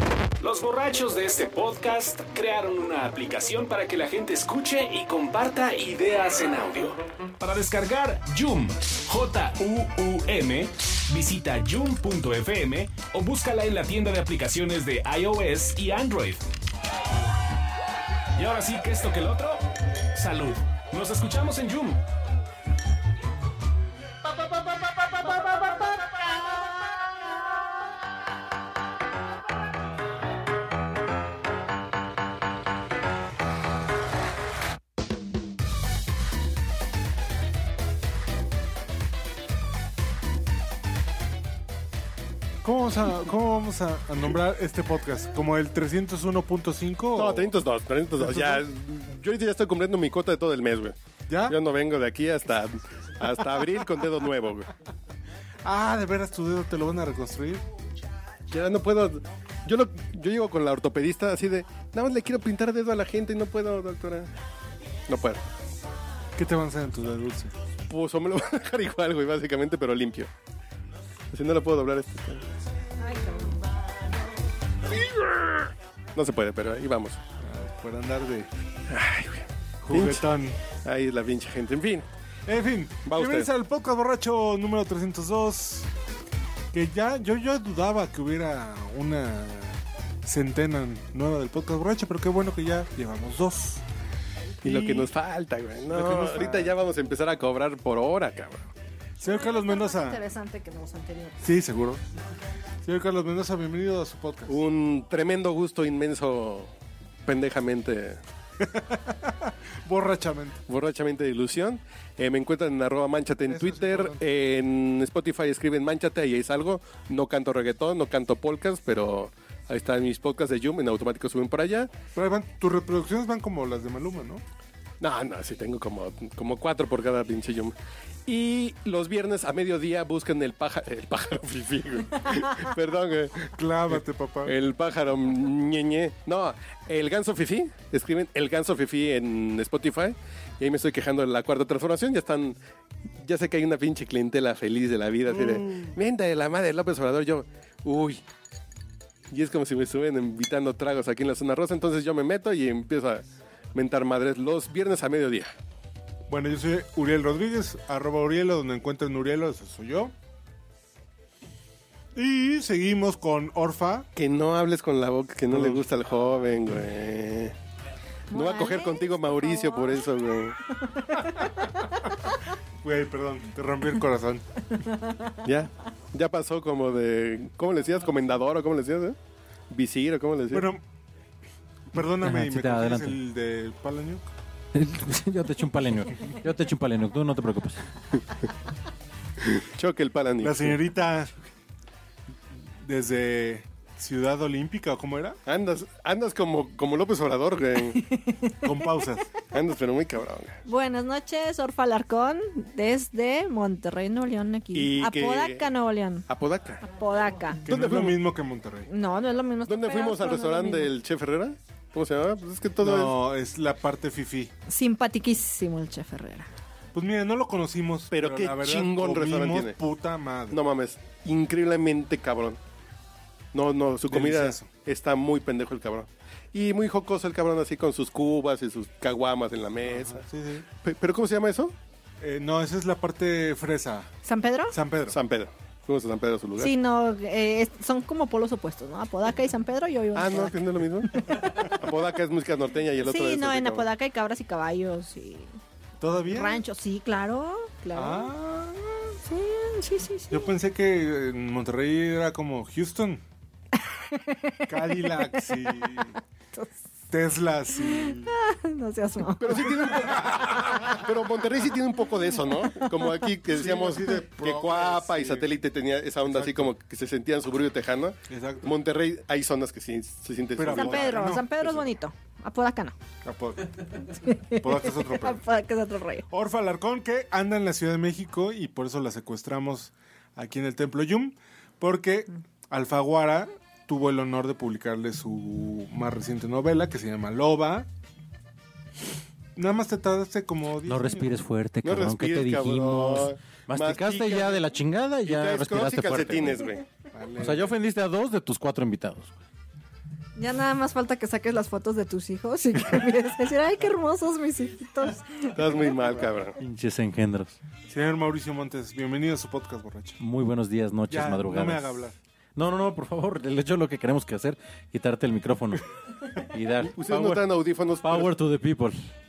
Los borrachos de este podcast crearon una aplicación para que la gente escuche y comparta ideas en audio. Para descargar Joom, J-U-U-M, visita joom.fm o búscala en la tienda de aplicaciones de iOS y Android. Y ahora sí que esto que el otro, salud. Nos escuchamos en Joom. ¿Cómo vamos a, cómo vamos a, a nombrar este podcast? ¿Como el 301.5? No, o- 302, 302. Ya, yo ahorita ya estoy cumpliendo mi cuota de todo el mes, güey. ¿Ya? Yo no vengo de aquí hasta, hasta abril con dedo nuevo, güey. Ah, de veras tu dedo te lo van a reconstruir. Ya no puedo. Yo, lo- yo llego con la ortopedista así de. Nada más le quiero pintar dedo a la gente y no puedo, doctora. No puedo. ¿Qué te van a hacer en tu dedo dulce? Pues o me lo van a dejar igual, güey, básicamente, pero limpio. Así no lo puedo doblar este. No se puede, pero ahí vamos. Ah, Por andar de Pinche- juguetón. Ahí es la pinche gente. En fin. En fin, Va usted. bienvenidos al podcast borracho número 302. Que ya, yo, yo dudaba que hubiera una centena nueva del podcast borracho, pero qué bueno que ya llevamos dos. Y lo que nos falta, güey. No, Lo que nos ahorita falta. ya vamos a empezar a cobrar por hora, cabrón. Señor Carlos Ah. Más Mendoza. interesante que los anteriores. Sí, seguro. Señor Carlos Mendoza, bienvenido a su podcast. Un tremendo gusto inmenso, pendejamente, Borrachamente. borrachamente de ilusión. Eh, me encuentran en arroba manchate en Eso es Twitter, importante. en Spotify escriben manchate, ahí es algo. No canto reggaetón, no canto podcast, pero ahí están mis podcasts de Yum, en automático suben para allá. Pero ahí van- tus reproducciones van como las de Maluma, ¿no? No, no, sí tengo como, como cuatro por cada pinche Yum. Y los viernes a mediodía busquen el, paja, el pájaro fifí, güey. Perdón, güey. Clávate, papá. El pájaro ñeñe. No, el ganso fifi. Escriben el ganso fifi en Spotify. Y ahí me estoy quejando de la cuarta transformación. Ya están. Ya sé que hay una pinche clientela feliz de la vida. Así de. Mm. Venta de la madre de López Obrador. Yo. Uy. Y es como si me estuvieran invitando tragos aquí en la zona rosa. Entonces yo me meto y empiezo a mentar madres los viernes a mediodía. Bueno, yo soy Uriel Rodríguez, arroba Urielo, donde encuentren Urielo, eso soy yo. Y seguimos con Orfa. Que no hables con la boca que no le gusta al joven, güey. No va a coger Morales, contigo por Mauricio por favor. eso, güey. Güey, perdón, te rompí el corazón. Ya, ya pasó como de. ¿Cómo le decías? ¿Comendador o cómo le decías? eh? ¿Visir o cómo le decías? Bueno, perdóname, Ajá, ¿y sí, ¿me te- consigues adelante. el de Palaño? Yo te echo un palenio. Yo te echo un palenio. Tú no te preocupes. Choque el palani. La señorita desde Ciudad Olímpica, ¿o cómo era? Andas, andas como, como López Obrador, güey. Con pausas. Andas, pero muy cabrón. güey. Buenas noches, Orfa Alarcón, desde Monterrey, Nuevo León, aquí. Y que- Apodaca, Nuevo León. Apodaca. Apodaca. Que no ¿Dónde es lo fuimos? mismo que Monterrey. No, no es lo mismo. está ¿Dónde pegado, fuimos al pero no es lo restaurante mismo. del Chef Herrera? ¿Cómo se llamaba? Pues es que todo es. No, es la parte fifi. Simpatiquísimo el chef Herrera. Pues mira, no lo conocimos. Pero qué la verdad chingón comimos restaurante tiene. puta madre. No mames. Increíblemente cabrón. No, no, su comida Delicioso. está muy pendejo el cabrón. Y muy jocoso el cabrón, así con sus cubas y sus caguamas en la mesa. Sí, sí. Pe- ¿Pero cómo se llama eso? Eh, no, esa es la parte fresa. ¿San Pedro? San Pedro. San Pedro. Fuimos a San Pedro a su lugar. Sí, no, eh, es- son como polos opuestos, ¿no? Apodaca y San Pedro, yo vivo en Ah, no, Apodaca. que no es lo mismo. Apodaca es música norteña y el otro Sí, es no, así en como- Apodaca hay cabras y caballos y ¿Todavía? ranchos, sí, claro, claro. Ah, Sí, sí, sí, sí. yo pensé que en Monterrey era como Houston. Cadillacs y Teslas y... No seas mamón. Pero sí tiene un poco... Ah. Pero Monterrey sí tiene un poco de eso, ¿no? Como aquí que decíamos así de que progres, Cuapa y sí. Satélite tenía esa onda así como que se sentían suburbio tejano. Exacto. Monterrey hay zonas que sí se sienten... Pero San suburbio. Pedro, No, San Pedro es bonito. Apodaca no. Apodaca. Apodaca es otro pedo. Apodaca es otro rollo. Orfa Alarcón, que anda en la Ciudad de México y por eso la secuestramos aquí en el Templo Yum, porque Alfaguara tuvo el honor de publicarle su más reciente novela que se llama Loba. Nada más te tardaste como 10 No respires fuerte, No cabrón. ¿Qué te respires, dijimos? cabrón. Masticaste Mastica. ya de la chingada y Y ya traes crocs y respiraste fuerte. calcetines, güey. güey. Vale. O sea, ya ofendiste a dos de tus cuatro invitados. Ya nada más falta que saques las fotos de tus hijos y que empieces a decir, ay, qué hermosos mis hijitos. Estás muy mal, cabrón. Pinches engendros. Señor Mauricio Montes, bienvenido a su podcast borracho. Muy buenos días, noches, Ya, no madrugadas. me haga hablar. No, no, no, por favor. De hecho, lo que queremos que hacer, quitarte el micrófono y dar Ustedes no power, traen audífonos. pero- power to the people.